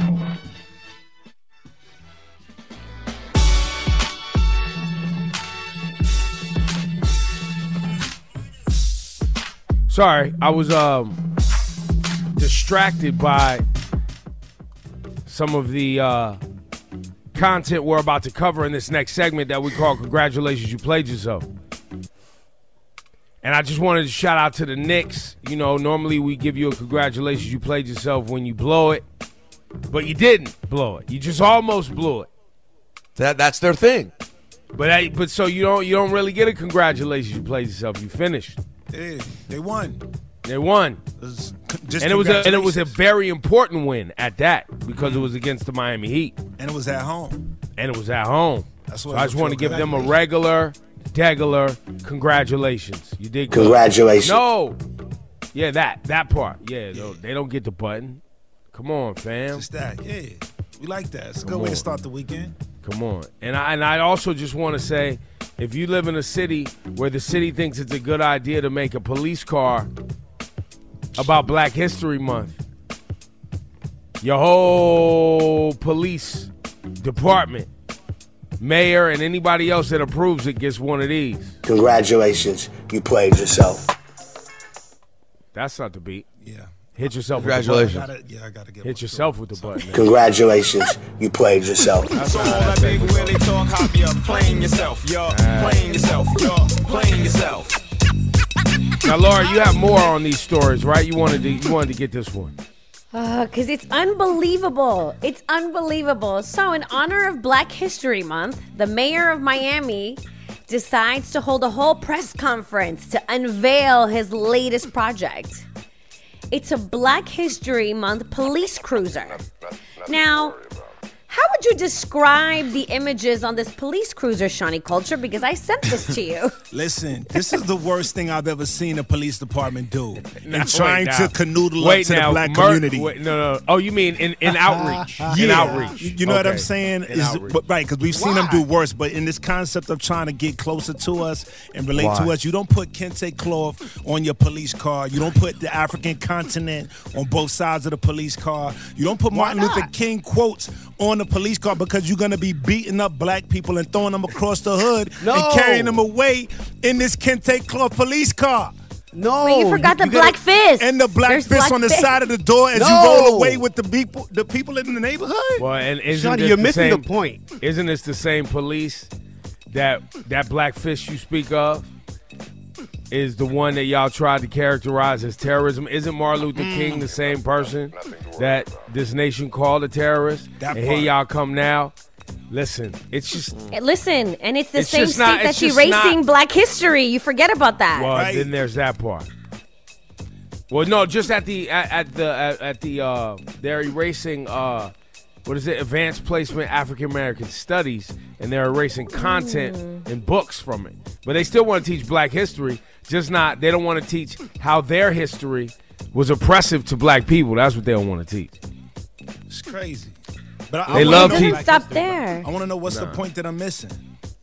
Sorry, I was um distracted by some of the uh, content we're about to cover in this next segment that we call "Congratulations, You Played Yourself." And I just wanted to shout out to the Knicks. You know, normally we give you a congratulations, you played yourself when you blow it, but you didn't blow it. You just almost blew it. That that's their thing. But I, but so you don't you don't really get a congratulations, you played yourself. You finished. Yeah, they won. They won. It's c- Just and it was a, and it was a very important win at that because it was against the Miami Heat and it was at home. and it was at home. That's so I just want to give them a regular, degular congratulations. You did good. Congratulations. No, yeah, that that part. Yeah, no, they don't get the button. Come on, fam. Just that, yeah. We like that. It's a good Come way to start the weekend. Come on. And I and I also just want to say, if you live in a city where the city thinks it's a good idea to make a police car about Black History Month, your whole police department, mayor, and anybody else that approves it gets one of these. Congratulations, you played yourself. That's not the beat. Yeah. Hit yourself Congratulations. with the button. Gotta, yeah, I gotta get Hit yourself with the button. man. Congratulations, you played yourself. So all that big Willie talk, hop you playing yourself, yo, playing yourself, yo, playing yourself. Now, Laura, you have more on these stories, right? You wanted to you wanted to get this one. Uh, because it's unbelievable. It's unbelievable. So, in honor of Black History Month, the mayor of Miami decides to hold a whole press conference to unveil his latest project. It's a Black History Month police cruiser. Now, how would you describe the images on this police cruiser, Shani Kulture? Because I sent this to you. Listen, this is the worst thing I've ever seen a police department do Now, in trying to now. canoodle Wait up to now, the black Mer- community. wait, no, no. Oh, you mean in, in outreach? in outreach. You know what I'm saying? In Is but, right because we've seen them do worse. But in this concept of trying to get closer to us and relate to us, you don't put kente cloth on your police car. You don't put the African continent on both sides of the police car. You don't put Martin Luther King quotes on the police car because you're gonna be beating up black people and throwing them across the hood No. and carrying them away in this kente cloth police car. No, But you forgot the gotta- black fist. And the black There's fist black on the fist. side of the door as No. you roll away with the people, the people in the neighborhood. Well, and isn't Shani, this you're the missing same, the point. Isn't this the same police that that black fist you speak of is the one that y'all tried to characterize as terrorism? Isn't Martin Luther Mm. King the same person that this nation called a terrorist? That and here y'all come now. Listen, it's just Listen, and it's the It's same just state not- that's it's erasing not- black history. You forget about that. Well, Right. then there's that part. Well, no, just at the at, at the at, at the uh, they're erasing uh, what is it? Advanced Placement African American Studies, and they're erasing content and books from it. But they still want to teach Black history Just not. They don't want to teach how their history was oppressive to black people. That's what they don't want to teach. It's crazy. But They wanna love know- teaching. Doesn't stop there. I want to know what's the point that I'm missing.